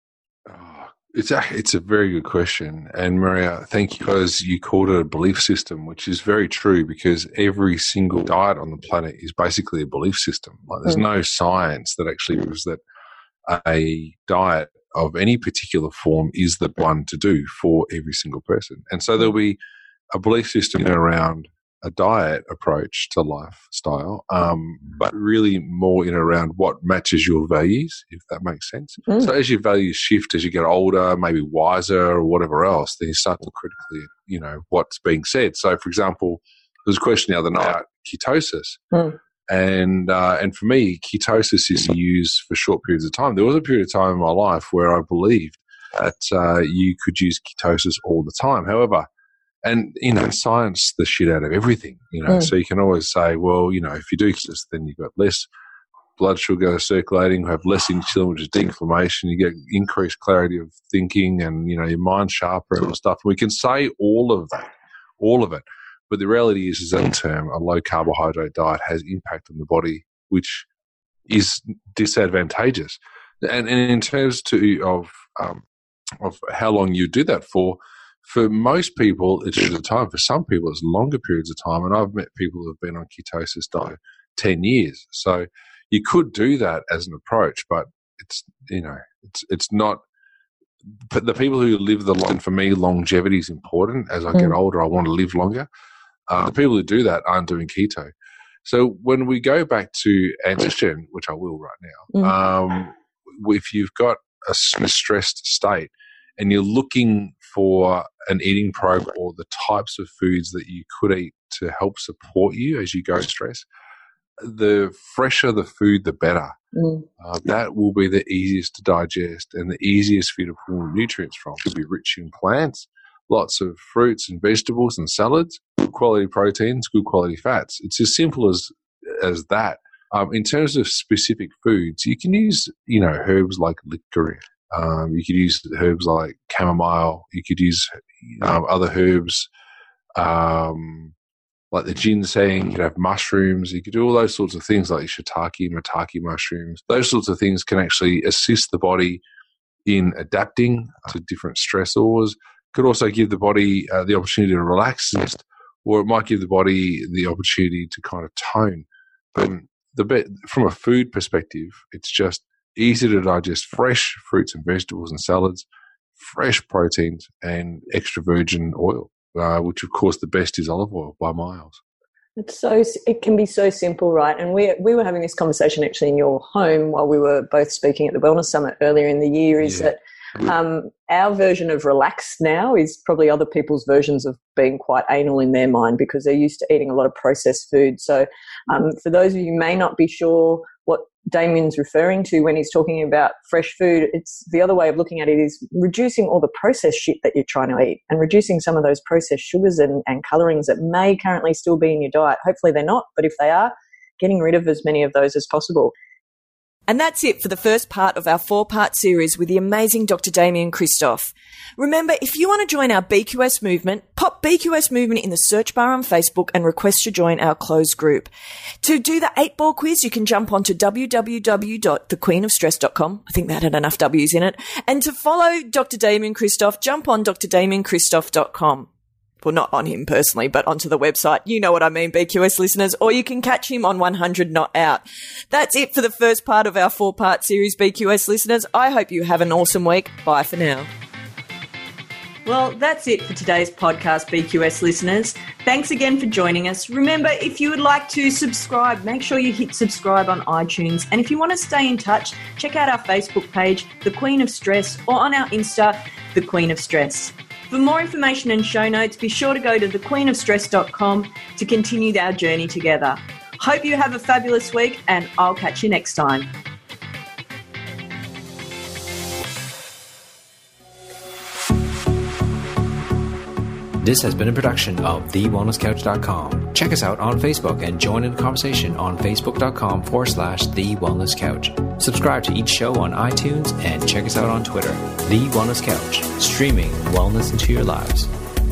It's a, it's a very good question. And Maria, thank you because you called it a belief system, which is very true because every single diet on the planet is basically a belief system. Like there's mm. no science that actually proves that a diet of any particular form is the one to do for every single person. And so there'll be a belief system around a diet approach to lifestyle, um, but really more in around what matches your values, if that makes sense. Mm. So as your values shift as you get older, maybe wiser or whatever else, then you start to critically, you know, what's being said. So, for example, there was a question the other night about ketosis. Mm. And uh, and for me, ketosis is used for short periods of time. There was a period of time in my life where I believed that uh, you could use ketosis all the time. However, and you know science the shit out of everything you know mm. so you can always say well you know if you do this then you've got less blood sugar circulating you have less insulin which is de-inflammation you get increased clarity of thinking and you know your mind sharper and all stuff. We can say all of that all of it. But the reality is is that term a low carbohydrate diet has impact on the body which is disadvantageous. And, and in terms to of um, of how long you do that for for most people, it's a time. For some people, it's longer periods of time. And I've met people who have been on ketosis diet 10 years. So you could do that as an approach, but it's, you know, it's, it's not, but the people who live the long, for me, longevity is important. As I mm. get older, I want to live longer. Uh, the people who do that aren't doing keto. So when we go back to androgen, which I will right now, mm. um, if you've got a stressed state and you're looking for an eating program or the types of foods that you could eat to help support you as you go stress, the fresher the food, the better. Mm. Uh, that will be the easiest to digest and the easiest for you to pull nutrients from. It could be rich in plants, lots of fruits and vegetables and salads, good quality proteins, good quality fats. It's as simple as as that. Um, in terms of specific foods, you can use you know herbs like licorice, um, you could use herbs like chamomile. You could use um, other herbs um, like the ginseng. You could have mushrooms. You could do all those sorts of things like shiitake, maitake mushrooms. Those sorts of things can actually assist the body in adapting to different stressors. Could also give the body uh, the opportunity to relax, or it might give the body the opportunity to kind of tone. But the from a food perspective, it's just easy to digest fresh fruits and vegetables and salads, fresh proteins, and extra virgin oil, uh, which of course the best is olive oil by miles. It's so it can be so simple, right? And we we were having this conversation actually in your home while we were both speaking at the Wellness Summit earlier in the year. Is yeah. that um, our version of relaxed now is probably other people's versions of being quite anal in their mind because they're used to eating a lot of processed food. So, um, for those of you who may not be sure Damian's referring to when he's talking about fresh food, it's the other way of looking at it is reducing all the processed shit that you're trying to eat and reducing some of those processed sugars and, and colorings that may currently still be in your diet. Hopefully they're not, but if they are, getting rid of as many of those as possible. And that's it for the first part of our four part series with the amazing Dr. Damian Kristof. Remember, if you want to join our BQS movement, pop BQS movement in the search bar on Facebook and request to join our closed group. To do the eight ball quiz, you can jump onto www.thequeenofstress.com. I think that had enough W's in it. And to follow Dr. Damian Kristof, jump on drdamiankristof.com well, not on him personally, but onto the website. You know what I mean, BQS listeners, or you can catch him on 100 Not Out. That's it for the first part of our four part series, BQS listeners. I hope you have an awesome week. Bye for now. Well, that's it for today's podcast, BQS listeners. Thanks again for joining us. Remember, if you would like to subscribe, make sure you hit subscribe on iTunes. And if you want to stay in touch, check out our Facebook page, The Queen of Stress, or on our Insta, The Queen of Stress. For more information and show notes, be sure to go to thequeenofstress.com to continue our journey together. Hope you have a fabulous week, and I'll catch you next time. This has been a production of TheWellnessCouch.com. Check us out on Facebook and join in the conversation on Facebook.com forward slash The Wellness Couch. Subscribe to each show on iTunes and check us out on Twitter. The Wellness Couch, streaming wellness into your lives.